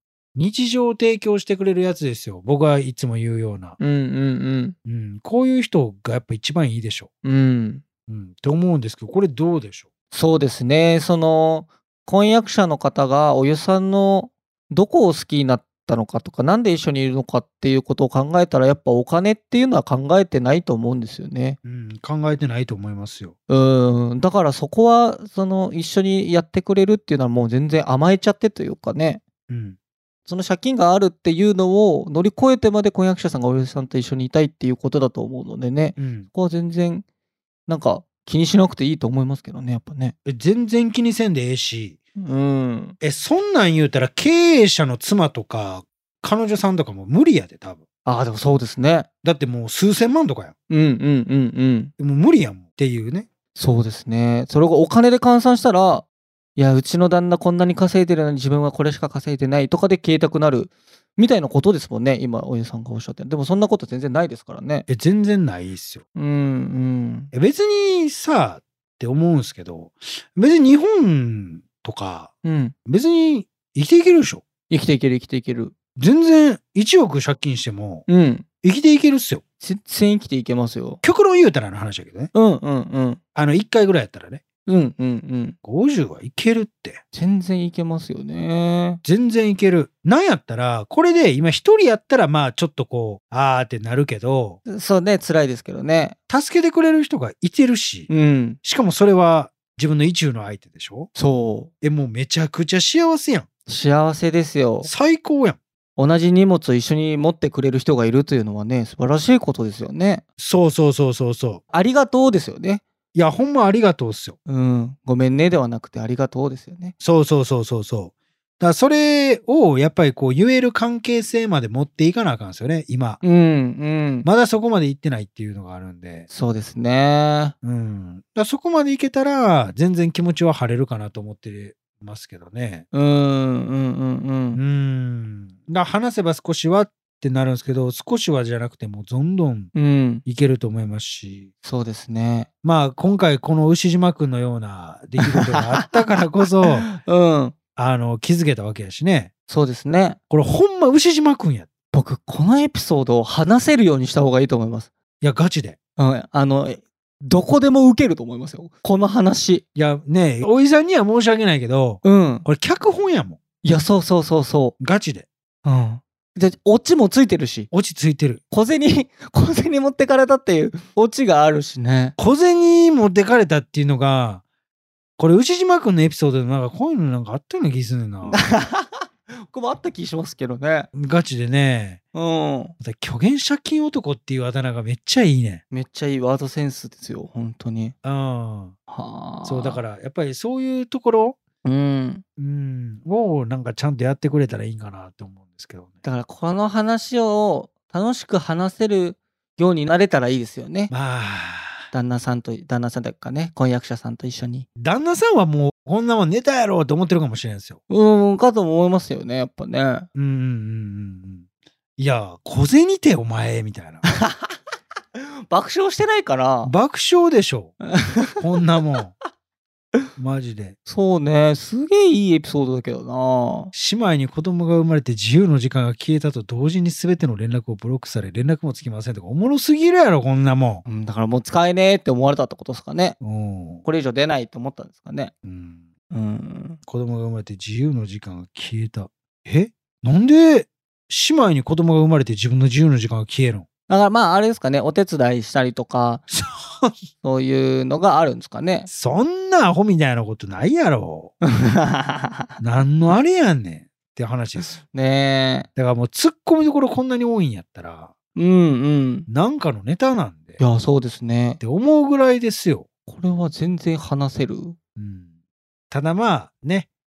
日常を提供してくれるやつですよ。僕はいつも言うような。うんうんうん。こういう人がやっぱ一番いいでしょうん。うん。う。うん。って思うんですけど、これどうでしょそうですね。その、婚約者の方がお湯さんのどこを好きになったのかとか、なんで一緒にいるのかっていうことを考えたら、やっぱお金っていうのは考えてないと思うんですよね。う。うん。考えてないと思いますよ。うん。だからそこは、その、一緒にやってくれるっていうのはもう全然甘えちゃってというかね。うん。その借金があるっていうのを乗り越えてまで婚約者さんがお嫁さんと一緒にいたいっていうことだと思うのでね、うんこ。こは全然、なんか気にしなくていいと思いますけどね、やっぱね。え全然気にせんでええし、うん。え、そんなん言うたら経営者の妻とか、彼女さんとかも無理やで、多分。ああ、でもそうですね。だってもう数千万とかやん。うんうんうんうん。もう無理やもんっていうね。そうですね。それがお金で換算したら、いや、うちの旦那こんなに稼いでるのに自分はこれしか稼いでないとかで消えたくなるみたいなことですもんね、今、お嫁さんがおっしゃってる。でもそんなこと全然ないですからね。え、全然ないっすよ。うんうん。え、別にさ、って思うんすけど、別に日本とか、うん。別に生きていけるでしょ。生きていける生きていける。全然1億借金してもうん。生きていけるっすよ。全然生きていけますよ。極論言うたらの話だけどね。うんうんうん。あの、1回ぐらいやったらね、うんうんうん。 50はいけるって。全然いけますよね。全然いける。なんやったら、これで今一人やったら、まあちょっとこう、あーってなるけど、そうね、辛いですけどね。助けてくれる人がいてるし、うん。しかもそれは自分の一中の相手でしょそえ、もうめちゃくちゃ幸せやん。う。幸せですよ。最高やん。同じ荷物を一緒に持ってくれる人がいるというのはね、素晴らしいことですよね。そうそうそうそうそう。ありがとうですよね。いや、ほんまありがとうっすよ。うん。ごめんねではなくてありがとうですよね。そうそうそうそうそう。だからそれをやっぱりこう言える関係性まで持っていかなあかんですよね、今。うんうん。まだそこまで行ってないっていうのがあるんで。そうですね。うん。だからそこまで行けたら、全然気持ちは晴れるかなと思ってますけどね。うんうんうんう。うんん。だから話せば少しはってなるんですけど、少しはじゃなくてもうどんどんうん。いけると思いますし。そうですね。まあ今回この牛島くんのような出来事があったからこそうん。あの気づけたわけやしねそうですね。これほんま牛島くんやい僕、このエピソードを話せるようにした方がいいと思います。やガチでうん、あの、えどこでも受けると思いますよ。この話。いやねえおじさんには申し訳ないけどうん。これ脚本やもんいや、そうそうそうそガチでう。うん。で、オチもついてるし、落ち着いてる小銭、 小銭持ってかれたっていうオチがあるしね。小銭持ってかれたっていうのがこれ牛島くんのエピソードでもなんかこういうのなんかあったような気すんねんな僕もあった気しますけどね。ガチでねうん。また虚言借金男っていうあだ名がめっちゃいいねめっちゃいいワードセンスですよ、本当に。うんはあ。。そうだかららやっぱりそういうところうん。うん、をなんかちゃんとやってくれたらいいかなって思うんですけどね。だから、この話を楽しく話せるようになれたらいいですよね。まあ、旦那さんと、旦那さんだかね、婚約者さんと一緒に。旦那さんはもうこんなもんネタやろうと思ってるかもしれないですよ。うーん、かと思いますよね、やっぱね。うんうんうんうんうん。いや小銭てお前みたいな爆笑してないから。爆笑でし ょこんなもんマジでそうね、すげえいいエピソードだけどな。姉妹に子供が生まれて自由の時間が消えたと同時に全ての連絡をブロックされ連絡もつきませんとかおもろすぎるやろこんなもうん、だからもう使えねえって思われたってことですかね。んうん、これ以上出ないと思ったんですかね。うん、うん。子供が生まれて自由の時間が消えたえなんで姉妹に子供が生まれて自分の自由の時間が消えるのだからまあ、あれですかね、お手伝いしたりとか、そ。そういうのがあるんですかね そんなアホみたいなことないやろ何のあれやんねんって話ですねだからもう突っ込みどころこんなに多いんやったら、え。うんうん。なんかのネタなんで、っいや、そうですね。て思うぐらいですよ。これは全然話せる。うん、ただまあね、